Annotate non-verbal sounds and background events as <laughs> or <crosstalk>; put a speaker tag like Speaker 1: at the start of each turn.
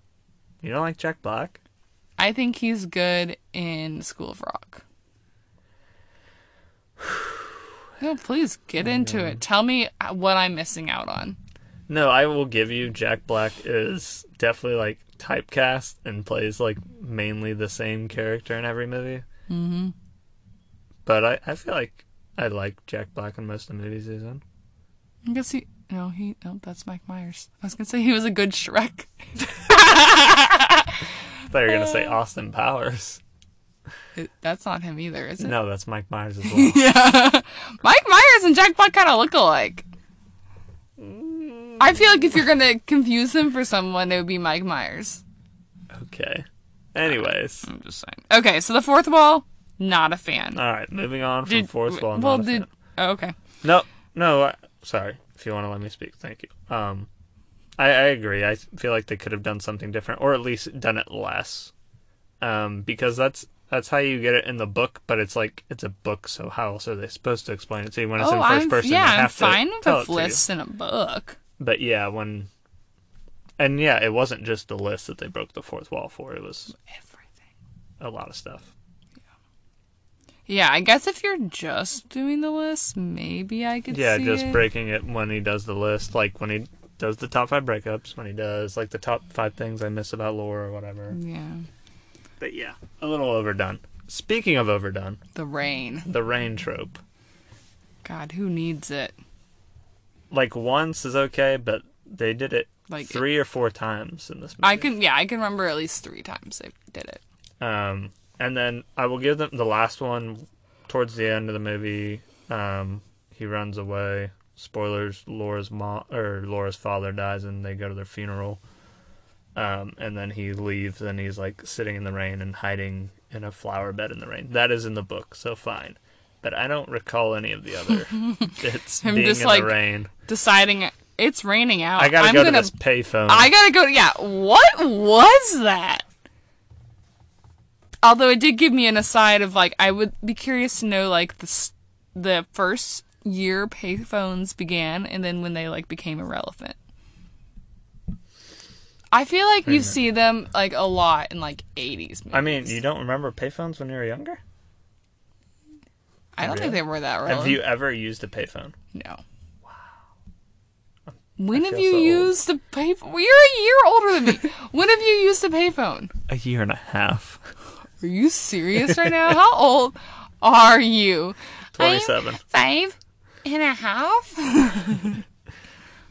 Speaker 1: You don't like Jack Black?
Speaker 2: I think he's good in School of Rock. <sighs> No, please
Speaker 1: Oh,
Speaker 2: get into it. Tell me uh, what I'm missing out on.
Speaker 1: No, I will give you Jack Black is definitely like typecast and plays like mainly the same character in every movie. Mm-hmm. But I, I feel like I like Jack Black in most of the movies he's in.
Speaker 2: I guess he. No, he. No, that's Mike Myers. I was gonna say he was a good Shrek. <laughs>
Speaker 1: I thought you were gonna say
Speaker 2: Uh.
Speaker 1: Austin
Speaker 2: <laughs>
Speaker 1: Powers.
Speaker 2: It- that's not him either, is it?
Speaker 1: No, that's Mike Myers
Speaker 2: <laughs>
Speaker 1: as well.
Speaker 2: Yeah. Mike Myers and Jack Black kind of look alike. I feel like if you're going to confuse him for someone, it would be Mike Myers.
Speaker 1: okay. Anyways.
Speaker 2: I'm just saying. Okay, so the fourth wall, not a fan.
Speaker 1: Alright, moving on from
Speaker 2: Did-
Speaker 1: Force Wall.
Speaker 2: Well,
Speaker 1: not a
Speaker 2: did.
Speaker 1: fan.
Speaker 2: Oh, okay.
Speaker 1: No, no. I, sorry, if you want to let me speak, thank you. Um, I, I agree. I feel like they could have done something different, or at least done it less, um, because that's that's how you get it in the book. But it's like it's a book, so how else are they supposed to explain it to you when it's in
Speaker 2: Oh,
Speaker 1: 1st
Speaker 2: I'm,
Speaker 1: person?
Speaker 2: yeah,
Speaker 1: they
Speaker 2: I'm
Speaker 1: have to
Speaker 2: fine with
Speaker 1: tell
Speaker 2: a
Speaker 1: it to you.
Speaker 2: list in a book.
Speaker 1: But yeah, when and yeah, it wasn't just the list that they broke the fourth wall for. It was
Speaker 2: Everything.
Speaker 1: a lot of stuff.
Speaker 2: Yeah, I guess if you're just doing the list, maybe I could
Speaker 1: Yeah,
Speaker 2: see
Speaker 1: just
Speaker 2: it.
Speaker 1: breaking it when he does the list, like when he does the top five breakups, when he does like the top five things I miss about Laura or whatever.
Speaker 2: Yeah.
Speaker 1: But yeah, a little overdone. Speaking of overdone,
Speaker 2: The rain.
Speaker 1: the rain trope.
Speaker 2: God, who needs it?
Speaker 1: Like once is okay, but they did it
Speaker 2: Like-
Speaker 1: like three or four times in this movie.
Speaker 2: I can, yeah, I can remember at least three times they did it.
Speaker 1: Um, and then I will give them the last one towards the end of the movie. Um, he runs away. Spoilers: Laura's mom or Laura's father dies, and they go to their funeral. Um, and then he leaves, and he's like sitting in the rain and hiding in a flower bed in the rain. That is in the book, so fine. But I don't recall any of the
Speaker 2: <laughs>
Speaker 1: other. it's
Speaker 2: Him
Speaker 1: being
Speaker 2: just,
Speaker 1: in
Speaker 2: like,
Speaker 1: the rain.
Speaker 2: deciding it's raining out.
Speaker 1: I gotta
Speaker 2: I'm
Speaker 1: go
Speaker 2: gonna,
Speaker 1: to this payphone.
Speaker 2: I gotta go. Yeah, what was that? Although it did give me an aside of like, I would be curious to know like the s- the first year payphones began and then when they like became irrelevant. I feel like you
Speaker 1: Pregnant.
Speaker 2: see them like a lot in like 80s movies.
Speaker 1: I mean, you don't remember payphones when you were younger?
Speaker 2: I don't think
Speaker 1: really?
Speaker 2: they were that relevant.
Speaker 1: Have you ever used a payphone?
Speaker 2: No. Wow. When
Speaker 1: I
Speaker 2: have
Speaker 1: feel
Speaker 2: you
Speaker 1: so old.
Speaker 2: used the payphone? Well, you're a year
Speaker 1: <laughs>
Speaker 2: older than me. when have you used a payphone?
Speaker 1: A year and a half.
Speaker 2: Are you serious right now? How old are you? I'm
Speaker 1: 27.
Speaker 2: Five and a half?